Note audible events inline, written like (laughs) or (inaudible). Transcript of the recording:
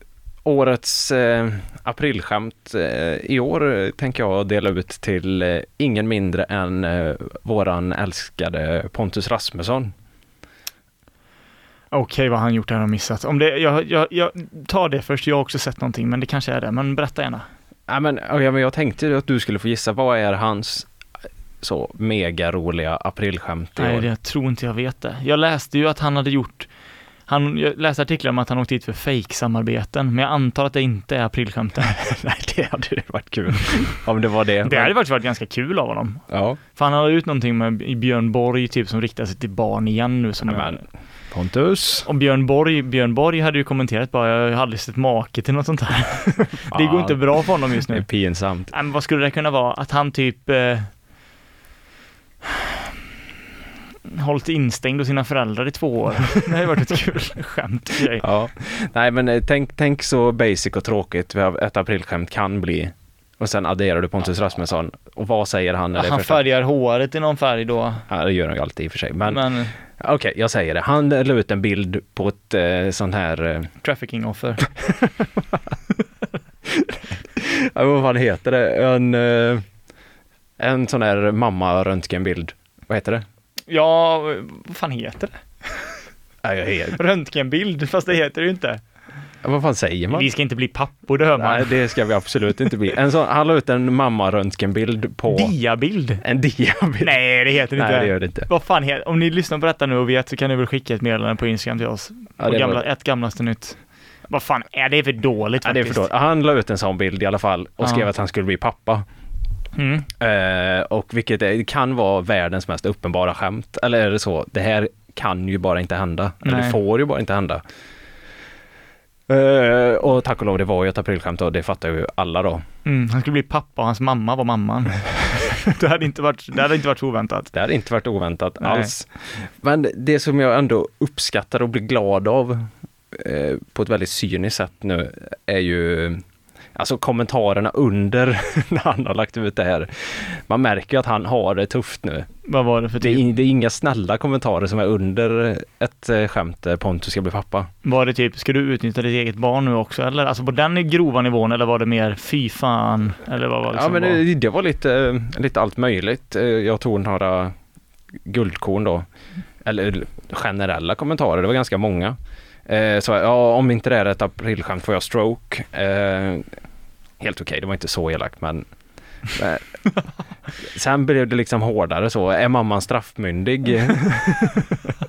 årets eh, aprilskämt eh, i år eh, tänker jag dela ut till eh, ingen mindre än eh, våran älskade Pontus Rasmusson. Okej, vad har han gjort där och missat? Om det, jag, jag, jag tar det först, jag har också sett någonting, men det kanske är det. Men berätta gärna. Ja, men, ja, men jag tänkte ju att du skulle få gissa, vad är hans eh, så mega roliga aprilskämt i Nej, år? det, jag tror inte jag vet det. Jag läste ju att han hade gjort, han, jag läste artiklar om att han åkte hit för fejksamarbeten, men jag antar att det inte är aprilskämten. Nej, det hade ju varit kul om det var det. Det hade faktiskt varit ganska kul av honom. Ja. För han har ut någonting med Björn Borg typ som riktar sig till barn igen nu som Ja, men. Pontus. Om Björn Borg, Björn Borg hade ju kommenterat bara, jag har aldrig sett make till något sånt här. Det går inte bra för honom just Det nu. är pinsamt. (laughs) Nej, men vad skulle det kunna vara? Att han typ eh, hållit instängd hos sina föräldrar i två (laughs) år. Det hade varit ett kul skämt grej. Ja. Nej men eh, tänk, tänk så basic och tråkigt vi har- ett aprilskämt kan bli. Och sen adderar du Pontus Rasmusson. Och vad säger han när det är Han första? färgar håret i någon färg då. Ja, det gör han ju alltid i och för sig. Men, Men okej, jag säger det. Han la ut en bild på ett eh, sånt här, eh, trafficking-offer. ja, vad fan heter det? En, eh, en sån här mamma-röntgenbild. Vad heter det? Ja, vad fan heter det? Ja, jag heter. Röntgenbild, fast det heter det ju inte. Vad fan säger man? Vi ska inte bli pappor, det hör Nej, man. det ska vi absolut inte bli. En sån, han la ut en mamma-röntgenbild på Diabild? en diabild. Nej, det heter det inte. Nej, det gör det inte. Vad fan heter Om ni lyssnar på detta nu och vet så kan ni väl skicka ett meddelande på Instagram till oss. Ja, på det gamla, var- ett gamlaste nytt. Vad fan är det för dåligt Ja, det är faktiskt? för dåligt. Han la ut en sån bild i alla fall och skrev Ja. att han skulle bli pappa. Mm. Eh, och vilket är, det kan vara världens mest uppenbara skämt. Eller är det så? Det här kan ju bara inte hända. Eller Nej. det får ju bara inte hända. Eh, och tack och lov, det var ju ett aprilskämt och det fattar ju alla då. Mm. Han skulle bli pappa och hans mamma var mamman. (laughs) det, hade inte varit, det hade inte varit så oväntat. Det hade inte varit oväntat Nej. alls. Men det som jag ändå uppskattar och blir glad av eh, på ett väldigt cyniskt sätt nu är ju alltså kommentarerna under (laughs) när han har lagt ut det här. Man märker ju att han har det tufft nu. Vad var det för Det är, typ? in- det är inga snälla kommentarer som är under ett eh, skämt där Pontus ska bli pappa. Var det typ, ska du utnyttja ditt eget barn nu också eller? Alltså på den grova nivån eller var det mer, fy fan? Eller vad var liksom det ja, som men var? det, det var lite, eh, lite allt möjligt. Eh, Jag tog några guldkorn då, eller generella kommentarer, det var ganska många. Eh, Så ja, om inte det är ett aprilskämt får jag stroke. Eh, Helt okej, det var inte så elakt men (laughs) men- Sen blev det liksom hårdare så, är (laughs) mamman straffmyndig?